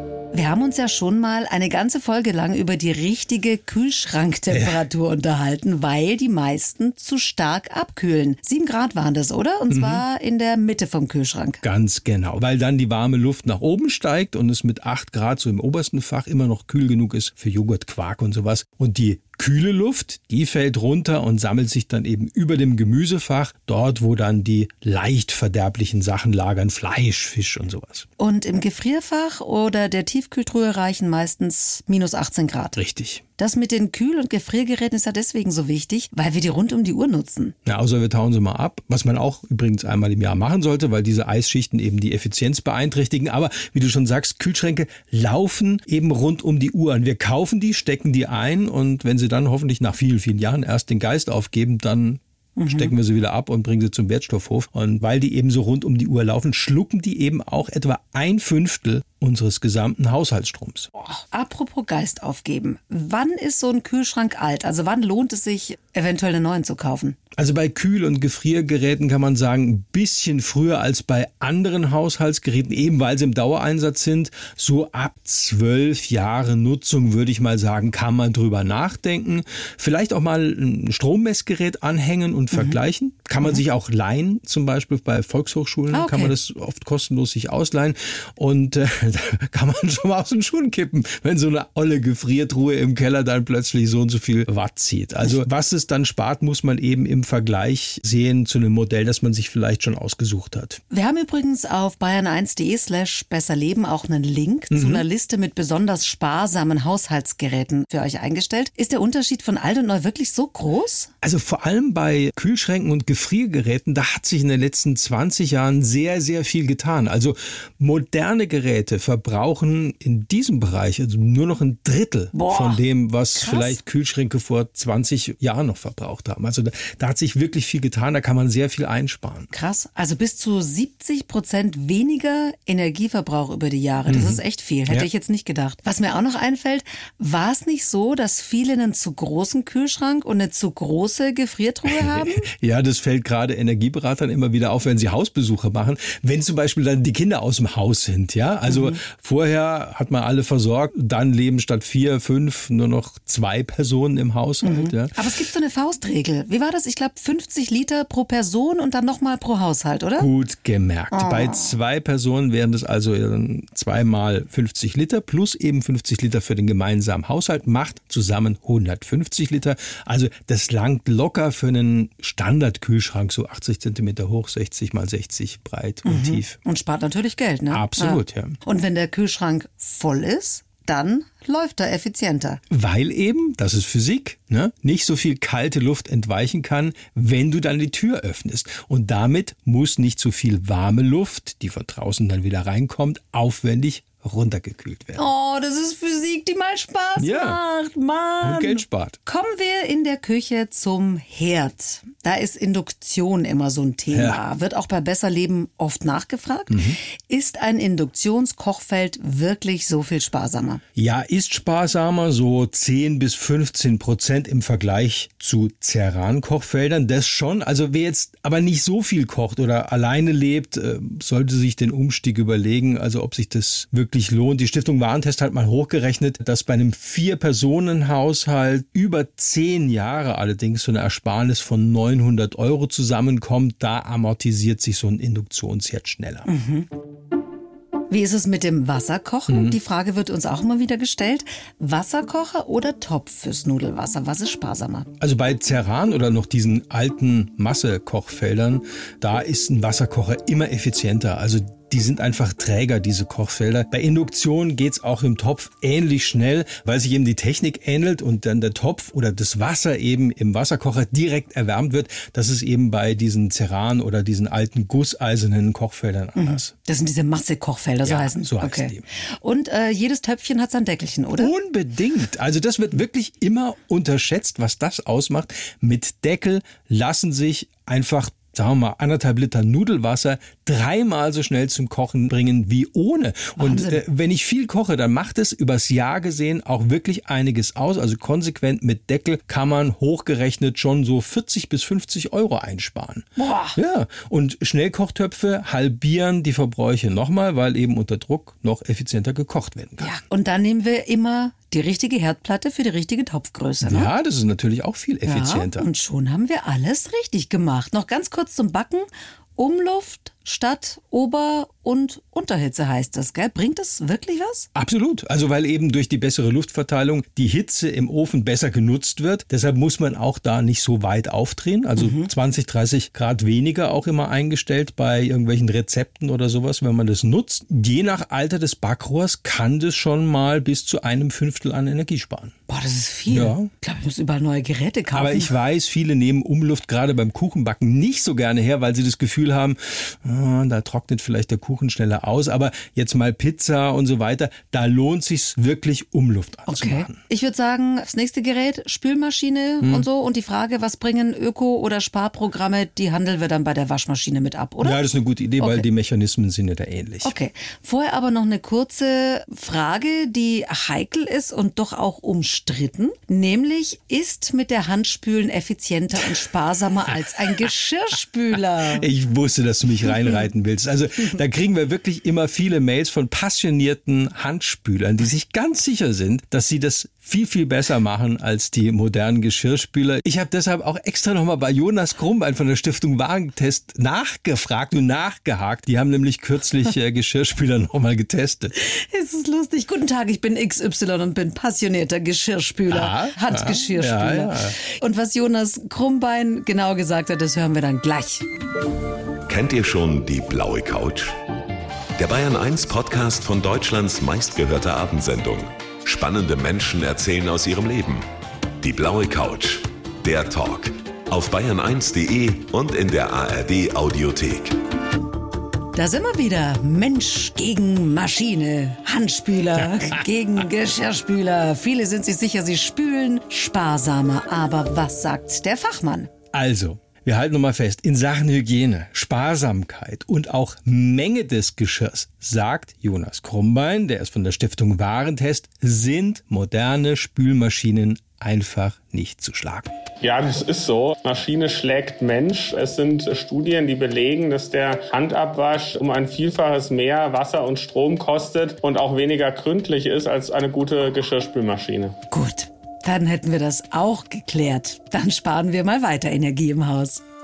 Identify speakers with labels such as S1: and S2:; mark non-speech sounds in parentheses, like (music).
S1: Wir haben uns ja schon mal eine ganze Folge lang über die richtige Kühlschranktemperatur ja. unterhalten, weil die meisten zu stark abkühlen. Sieben Grad waren das, oder? Und mhm. zwar in der Mitte vom Kühlschrank.
S2: Ganz genau, weil dann die warme Luft nach oben steigt und es mit acht Grad so im obersten Fach immer noch kühl genug ist für Joghurt, Quark und sowas. Und die kühle Luft, die fällt runter und sammelt sich dann eben über dem Gemüsefach, dort wo dann die leicht verderblichen Sachen lagern, Fleisch, Fisch und sowas.
S1: Und im Gefrierfach oder der Tiefkühltruhe reichen meistens minus 18 Grad.
S2: Richtig.
S1: Das mit den Kühl- und Gefriergeräten ist ja deswegen so wichtig, weil wir die rund um die Uhr nutzen.
S2: Ja, außer wir tauen sie mal ab, was man auch übrigens einmal im Jahr machen sollte, weil diese Eisschichten eben die Effizienz beeinträchtigen. Aber wie du schon sagst, Kühlschränke laufen eben rund um die Uhr an. Wir kaufen die, stecken die ein und wenn sie dann hoffentlich nach vielen, vielen Jahren erst den Geist aufgeben, dann Mhm. stecken wir sie wieder ab und bringen sie zum Wertstoffhof. Und weil die eben so rund um die Uhr laufen, schlucken die eben auch etwa ein Fünftel unseres gesamten Haushaltsstroms.
S1: Oh, apropos Geist aufgeben. Wann ist so ein Kühlschrank alt? Also wann lohnt es sich, eventuell einen neuen zu kaufen?
S2: Also bei Kühl- und Gefriergeräten kann man sagen, ein bisschen früher als bei anderen Haushaltsgeräten, eben weil sie im Dauereinsatz sind. So ab zwölf Jahre Nutzung würde ich mal sagen, kann man drüber nachdenken. Vielleicht auch mal ein Strommessgerät anhängen und mhm. vergleichen. Kann man mhm. sich auch leihen, zum Beispiel bei Volkshochschulen ah, okay. kann man das oft kostenlos sich ausleihen. Und äh, kann man schon mal aus den Schuhen kippen, wenn so eine olle Gefriertruhe im Keller dann plötzlich so und so viel Watt zieht. Also was es dann spart, muss man eben im Vergleich sehen zu einem Modell, das man sich vielleicht schon ausgesucht hat.
S1: Wir haben übrigens auf bayern1.de slash besserleben auch einen Link mhm. zu einer Liste mit besonders sparsamen Haushaltsgeräten für euch eingestellt. Ist der Unterschied von alt und neu wirklich so groß?
S2: Also vor allem bei Kühlschränken und Gefriergeräten, da hat sich in den letzten 20 Jahren sehr, sehr viel getan. Also moderne Geräte verbrauchen in diesem Bereich also nur noch ein Drittel Boah, von dem, was krass. vielleicht Kühlschränke vor 20 Jahren noch verbraucht haben. Also da, da, hat sich wirklich viel getan, da kann man sehr viel einsparen.
S1: Krass, also bis zu 70 Prozent weniger Energieverbrauch über die Jahre. Das mhm. ist echt viel, hätte ja. ich jetzt nicht gedacht. Was mir auch noch einfällt, war es nicht so, dass viele einen zu großen Kühlschrank und eine zu große Gefriertruhe (laughs) haben?
S2: ja, das fällt gerade Energieberatern immer wieder auf, wenn sie Hausbesuche machen. Wenn zum Beispiel dann die Kinder aus dem Haus sind, ja, also Also mhm. vorher hat man alle versorgt, dann leben statt vier, fünf nur noch zwei Personen im Haushalt.
S1: Mhm. Ja. Aber es gibt so eine Faustregel. Wie war das? Ich glaube 50 Liter pro Person und dann nochmal pro Haushalt, oder?
S2: Gut gemerkt. Oh. Bei zwei Personen wären das also zweimal 50 Liter plus eben 50 Liter für den gemeinsamen Haushalt, macht zusammen 150 Liter. Also das langt locker für einen Standardkühlschrank, so 80 Zentimeter hoch, 60 mal 60 breit und mhm. tief.
S1: Und spart natürlich Geld, ne?
S2: Absolut, ja. ja.
S1: Und wenn der Kühlschrank voll ist, dann läuft er effizienter.
S2: Weil eben, das ist Physik, ne, nicht so viel kalte Luft entweichen kann, wenn du dann die Tür öffnest. Und damit muss nicht so viel warme Luft, die von draußen dann wieder reinkommt, aufwendig runtergekühlt werden.
S1: Oh, das ist Physik, die mal Spaß ja. macht, Mann.
S2: Und Geld spart.
S1: Kommen wir in der Küche zum Herd. Da ist Induktion immer so ein Thema. Ja. Wird auch bei Besserleben oft nachgefragt. Mhm. Ist ein Induktionskochfeld wirklich so viel sparsamer?
S2: Ja, ist sparsamer, so 10 bis 15 Prozent im Vergleich zu Ceran-Kochfeldern. Das schon. Also wer jetzt aber nicht so viel kocht oder alleine lebt, äh, sollte sich den Umstieg überlegen, also ob sich das wirklich wirklich lohnt. Die Stiftung Warentest hat mal hochgerechnet, dass bei einem Vier-Personen-Haushalt über zehn Jahre allerdings so eine Ersparnis von 900 Euro zusammenkommt. Da amortisiert sich so ein Induktionsherd schneller.
S1: Mhm. Wie ist es mit dem Wasserkochen? Mhm. Die Frage wird uns auch immer wieder gestellt. Wasserkocher oder Topf fürs Nudelwasser? Was ist sparsamer?
S2: Also bei Ceran oder noch diesen alten Massekochfeldern, da ist ein Wasserkocher immer effizienter. Also die sind einfach Träger, diese Kochfelder. Bei Induktion geht's auch im Topf ähnlich schnell, weil sich eben die Technik ähnelt und dann der Topf oder das Wasser eben im Wasserkocher direkt erwärmt wird. Das ist eben bei diesen Ceran oder diesen alten gusseisernen Kochfeldern mhm. anders.
S1: Das sind diese Massekochfelder, so
S2: ja,
S1: heißen.
S2: So heißen okay. die.
S1: Und äh, jedes Töpfchen hat sein Deckelchen, oder?
S2: Unbedingt. Also das wird wirklich immer unterschätzt, was das ausmacht. Mit Deckel lassen sich einfach sagen wir mal, anderthalb Liter Nudelwasser dreimal so schnell zum Kochen bringen wie ohne. Wahnsinn. Und äh, wenn ich viel koche, dann macht es übers Jahr gesehen auch wirklich einiges aus. Also konsequent mit Deckel kann man hochgerechnet schon so 40 bis 50 Euro einsparen.
S1: Boah.
S2: Ja, und Schnellkochtöpfe halbieren die Verbräuche nochmal, weil eben unter Druck noch effizienter gekocht werden kann. Ja,
S1: und dann nehmen wir immer die richtige Herdplatte für die richtige Topfgröße.
S2: Ne? Ja, das ist natürlich auch viel effizienter.
S1: Ja, und schon haben wir alles richtig gemacht. Noch ganz kurz zum Backen. Umluft statt Ober- und Unterhitze heißt das, gell? Bringt das wirklich was?
S2: Absolut. Also weil eben durch die bessere Luftverteilung die Hitze im Ofen besser genutzt wird. Deshalb muss man auch da nicht so weit aufdrehen. Also mhm. 20, 30 Grad weniger auch immer eingestellt bei irgendwelchen Rezepten oder sowas, wenn man das nutzt. Je nach Alter des Backrohrs kann das schon mal bis zu einem Fünftel an Energie sparen.
S1: Boah, das ist viel. Ja. Ich glaube, ich muss überall neue Geräte kaufen.
S2: Aber ich weiß, viele nehmen Umluft gerade beim Kuchenbacken nicht so gerne her, weil sie das Gefühl haben, ah, da trocknet vielleicht der Kuchen schneller aus. Aber jetzt mal Pizza und so weiter, da lohnt sich wirklich Umluft anzumachen.
S1: Okay. Ich würde sagen, das nächste Gerät, Spülmaschine hm. und so. Und die Frage, was bringen Öko- oder Sparprogramme, die handeln wir dann bei der Waschmaschine mit ab, oder?
S2: Ja, das ist eine gute Idee, okay. weil die Mechanismen sind ja da ähnlich.
S1: Okay. Vorher aber noch eine kurze Frage, die heikel ist und doch auch umstritten. Nämlich, ist mit der Handspülen effizienter und sparsamer als ein (laughs) Geschirrspüler?
S2: Ich wusste, dass du mich reinreiten willst. Also da kriegen wir wirklich immer viele Mails von passionierten Handspülern, die sich ganz sicher sind, dass sie das viel, viel besser machen als die modernen Geschirrspüler. Ich habe deshalb auch extra nochmal bei Jonas Krumbein von der Stiftung Warentest nachgefragt und nachgehakt. Die haben nämlich kürzlich äh, (laughs) Geschirrspüler nochmal getestet.
S1: Es ist lustig. Guten Tag, ich bin XY und bin passionierter Geschirrspüler, ah, Handgeschirrspüler. Ja, ja. Und was Jonas Krumbein genau gesagt hat, das hören wir dann gleich.
S3: Kennt ihr schon die blaue Couch? Der Bayern 1 Podcast von Deutschlands meistgehörter Abendsendung. Spannende Menschen erzählen aus ihrem Leben. Die blaue Couch. Der Talk. Auf bayern1.de und in der ARD Audiothek.
S1: Da sind wir wieder. Mensch gegen Maschine. Handspüler (laughs) gegen Geschirrspüler. Viele sind sich sicher, sie spülen sparsamer. Aber was sagt der Fachmann?
S2: Also, wir halten nochmal fest, in Sachen Hygiene, Sparsamkeit und auch Menge des Geschirrs, sagt Jonas Krumbein, der ist von der Stiftung Warentest, sind moderne Spülmaschinen einfach nicht zu schlagen.
S4: Ja, das ist so. Maschine schlägt Mensch. Es sind Studien, die belegen, dass der Handabwasch um ein Vielfaches mehr Wasser und Strom kostet und auch weniger gründlich ist als eine gute Geschirrspülmaschine.
S1: Gut, dann hätten wir das auch geklärt. Dann sparen wir mal weiter Energie im Haus.